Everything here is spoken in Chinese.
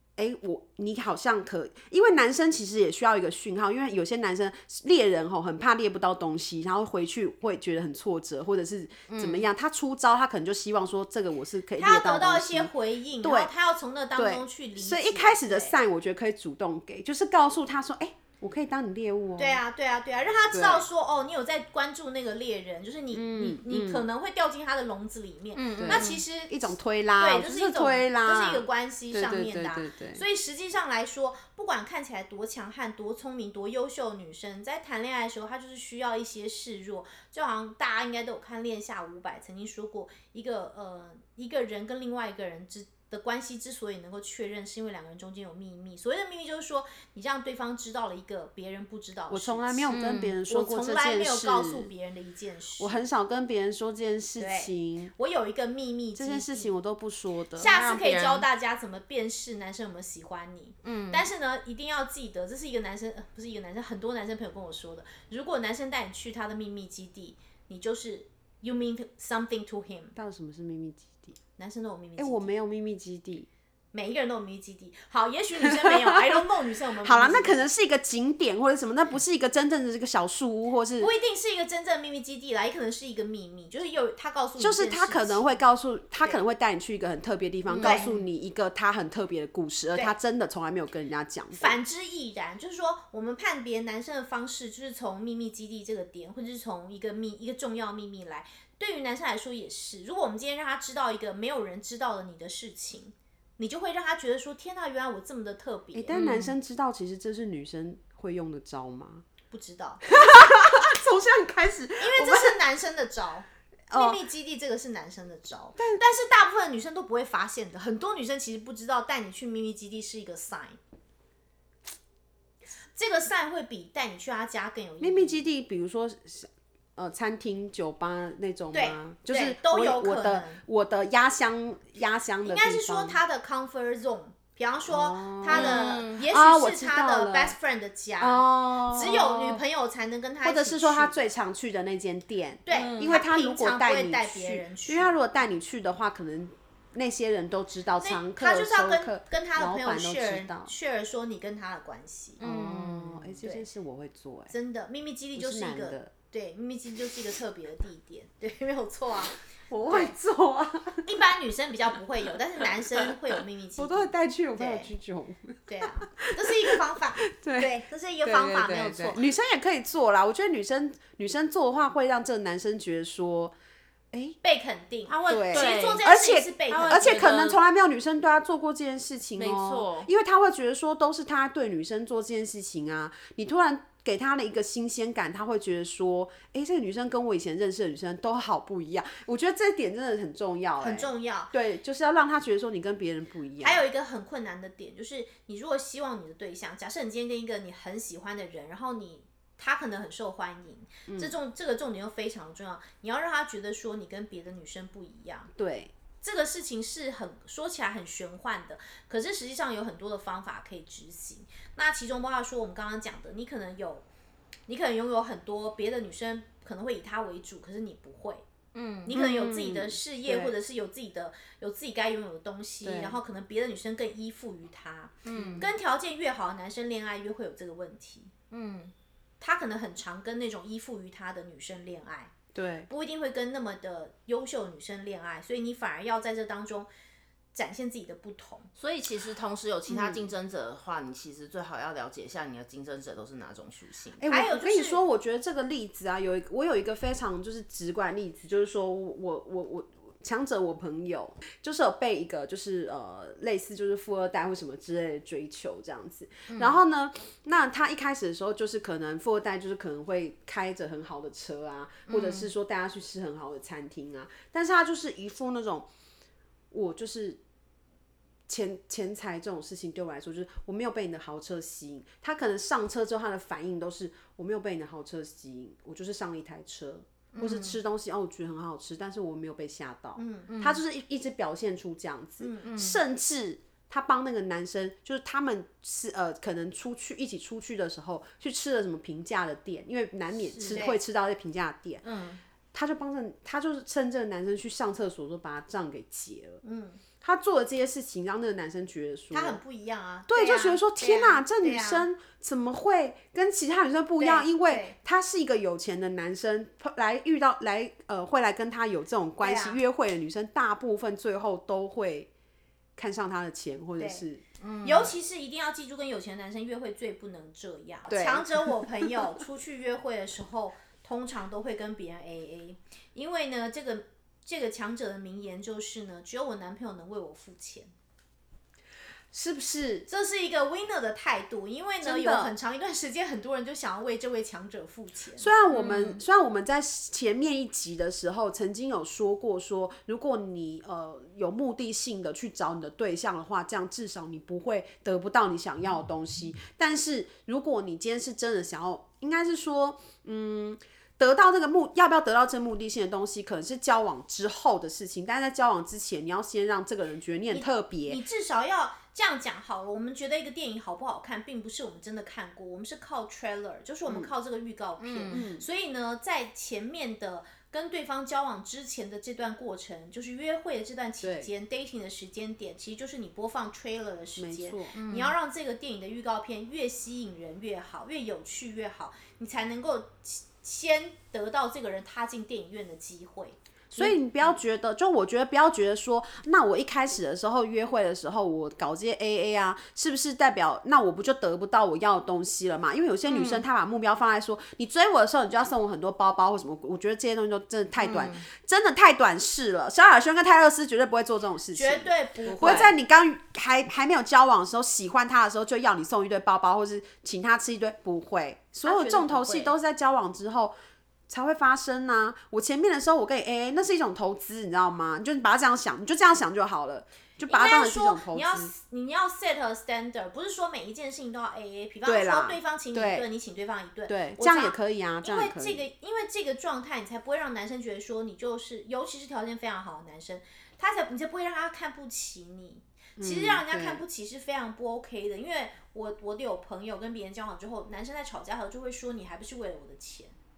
哎、我你好像可，因为男生其实也需要一个讯号，因为有些男生猎人吼很怕猎不到东西，然后回去会觉得很挫折，或者是怎么样。他出招，他可能就希望说这个我是可以猎嗯他要得到到东一西些回应，然后他要从那当中去理解。所以一开始的对 sign 我觉得可以主动给，就是告诉他说，哎、我可以当你猎物哦、对啊，对啊，对啊，让他知道说哦，你有在关注那个猎人，就是你、嗯你你可能会掉进他的笼子里面。那其实一种推拉，对，就就是一种，推拉，这是一个关系上面的啊、对对对对对所以实际上来说，不管看起来多强悍、多聪明、多优秀的女生，在谈恋爱的时候，她就是需要一些示弱。就好像大家应该都有看《恋下五百》，曾经说过，一个呃，一个人跟另外一个人之。的关系之所以能够确认，是因为两个人中间有秘密。所谓的秘密，就是说你让对方知道了一个别人不知道的我事从来没有情跟别人说嗯我过从这来件没有事，告诉别人的一件事。我很少跟别人说这件事情，我有一个秘密这件事情我都不说的。下次可以人教大家怎么辨识男生有没有喜欢你。嗯，但是呢，一定要记得，这是一个男生，呃不是一个男生，很多男生朋友跟我说的。如果男生带你去他的秘密基地，你就是 you mean to- something to him。到底什么是秘密基地？男生都有秘密基哎、地，我没有秘密基地。每一个人都有秘密基地。好，也许女生 没有，I don't know 女生有没有秘密基地。好了，那可能是一个景点或者什么，那不是一个真正的这个小树屋，或是嗯不一定是一个真正的秘密基地啦，也可能是一个秘密，就是有他告诉你一就件事是情，嗯他可能会告诉他可能会带你去一个很特别的地方，告诉你一个他很特别的故事，而他真的从来没有跟人家讲过。反之亦然，就是说，我们判别男生的方式，就是从秘密基地这个点，或者是从一个秘一个重要秘密来。对于男生来说也是，如果我们今天让他知道一个没有人知道的你的事情，你就会让他觉得说：天呐，原来我这么的特别，但男生知道其实这是女生会用的招 吗？不知 道，从现在开始，因因为这是男生的 招。哦秘密基地这个是男生的招，但但是大部分女生都不会发现的。很多女生其实不知道带你去秘密基地是一个 sign，这个 sign 会比带你去他家更有意义。秘密基地，比如说呃餐厅、酒吧那种吗？就对是都我有可我的能我的压箱压箱的地应方，哦该是说他的 comfort zone，比方说他的，嗯也啊我许知是道他了的 best friend 的家，哦，只有女朋友才能跟他一起去，或者是说他最常去的那间店，对，因为他如平果常不带会你带别人去，因为他如果带你去的话，可能那些人都知道，常客、他就是要熟跟客跟他的老朋友板都知 share 道。 share 说你跟他的关系，哦，哎、这对件事我会做、哎，真的秘密基地就是男一的个。对，秘密基地就是一个特别的地点， 对，没有错啊。我会做啊， 一般女生比较不会有，但是男生会有秘密基地。我都会带去我朋友对去酒。对啊，这是一个方 法，对，这是一个方法，没有错。女生也可以做啦，我觉得女生女生做的话，会让这个男生觉得说，被肯定，他会对其实做这对件而事情且是被他肯会定，而且觉可得能从来没有女生对他做过这件事情哦、没错因为他会觉得说都是他对女生做这件事情啊，你突然。给他的一个新鲜感，他会觉得说：“哎、这个女生跟我以前认识的女生都好不一样。”我觉得这一点真的很重要、很哎重要。对，就是要让他觉得说你跟别人不一样。还有一个很困难的点就是，你如果希望你的对象，假设你今天跟一个你很喜欢的人，然后你他可能很受欢迎，这重这个重点又非常重要，你要让他觉得说你跟别的女生不一样，对，这个事情是很说起来很玄幻的，可是实际上有很多的方法可以执行。那其中包括说我们刚刚讲的，你可能有，你可能拥有很多别的女生可能会以他为主，可是你不会，嗯，你可能有自己的嗯事业，对或者是有自己的有自己该拥有的东西，对然后可能别的女生更依附于他。嗯，跟条件越好的男生恋爱越会有这个问题。嗯，他可能很常跟那种依附于他的女生恋爱，对，不一定会跟那么的优秀的女生恋爱，所以你反而要在这当中展现自己的不同。所以其实同时有其嗯他竞争者的话，你其实最好要了解一下你的竞争者都是哪种属性。哎哎、还我有我就跟你是说，我觉得这个例子啊，有一个我有一个非常就是直观的例子，就是说我我我强者我朋友就是有被一个就是呃类似就是富二代或什么之类的追求这样子，嗯然后呢，那他一开始的时候就是可能富二代就是可能会开着很好的车啊，或嗯者是说带他去吃很好的餐厅啊，但是他就是一副那种我就是钱钱财这种事情对我来说，就是我没有被你的豪车吸引。他可能上车之后，他的反应都是我没有被你的豪车吸引，我就是上了一台车，或是吃东西哦，我觉得很好吃，但是我没有被吓到。嗯嗯，他就是一一直表现出这样子，甚至。他帮那个男生，就是他们是呃，可能出去一起出去的时候，去吃了什么平价的店，因为难免吃会吃到一些平价的店，嗯他就帮着他就是趁这个男生去上厕所的时候把他账给结了。嗯，他做的这些事情让那个男生觉得说，他很不一样啊。对，啊就觉得说对啊天哪、这对女啊生怎么会跟其他女生不一样？对因为对他是一个有钱的男生，来遇到来呃会来跟他有这种关系、对啊约会的女生，大部分最后都会看上他的钱，或者对是尤其是一定要记住，跟有钱的男生约会最不能这样。对强者我朋友 出去约会的时候，通常都会跟别人 AA，因为呢，这个这个强者的名言就是呢，只有我男朋友能为我付钱。是不是？这是一个 winner 的态度，因为呢，真的有很长一段时间，很多人就想要为这位强者付钱。虽然我们、虽然我们在前面一集的时候曾经有说过说如果你呃有目的性的去找你的对象的话，这样至少你不会得不到你想要的东西。但是如果你今天是真的想要，应该是说，嗯。得到这个目要不要得到这目的性的东西，可能是交往之后的事情。但是在交往之前，你要先让这个人觉得你很特别你。至少要这样讲好了。我们觉得一个电影好不好看，并不是我们真的看过，我们是靠 trailer，就嗯是我们靠这个预告片。所以呢，在前面的跟对方交往之前的这段过程，就是约会的这段期间，dating 的时间点，其实就是你播放 trailer 的时没间错。嗯你要让这个电影的预告片越吸引人越好，越有趣越好，你才能够先得到这个人踏进电影院的机会。所以你不要觉得，就我觉得不要觉得说，那我一开始的时候约会的时候，我搞这些 AA 啊，是不是代表那我不就得不到我要的东西了嘛？因为有些女嗯生她把目标放在说，你追我的时候，你就要送我很多包包或什么，我觉得这些东西都真的太嗯短，真的太短视了。萧亚轩跟泰勒斯绝对不会做这种事情，绝对不不会在你刚还还没有交往的时候喜欢他的时候就要你送一堆包包，或是请他吃一堆，不会。所有重头戏都是在交往之后才会发生呐、我前面的时候我跟你 AA，那是一种投资，你知道吗？你就把它这样想，你就这样想就好了，就把它当但成是是一种说投你要资。你要 set a standard，不是说每一件事情都要 AA。比方对啦说对方请你对一顿，你请对方一顿，对，我这样常也可以啊，这因样为也可这个以。，因为这个状态，你才不会让男生觉得说你就是，尤其是条件非常好的男生，他才你才不会让他看不起你。嗯其实让人家对看不起是非常不 OK 的，因为我我有朋友跟别人交往之后，男生在吵架后就会说你还不是为了我的钱，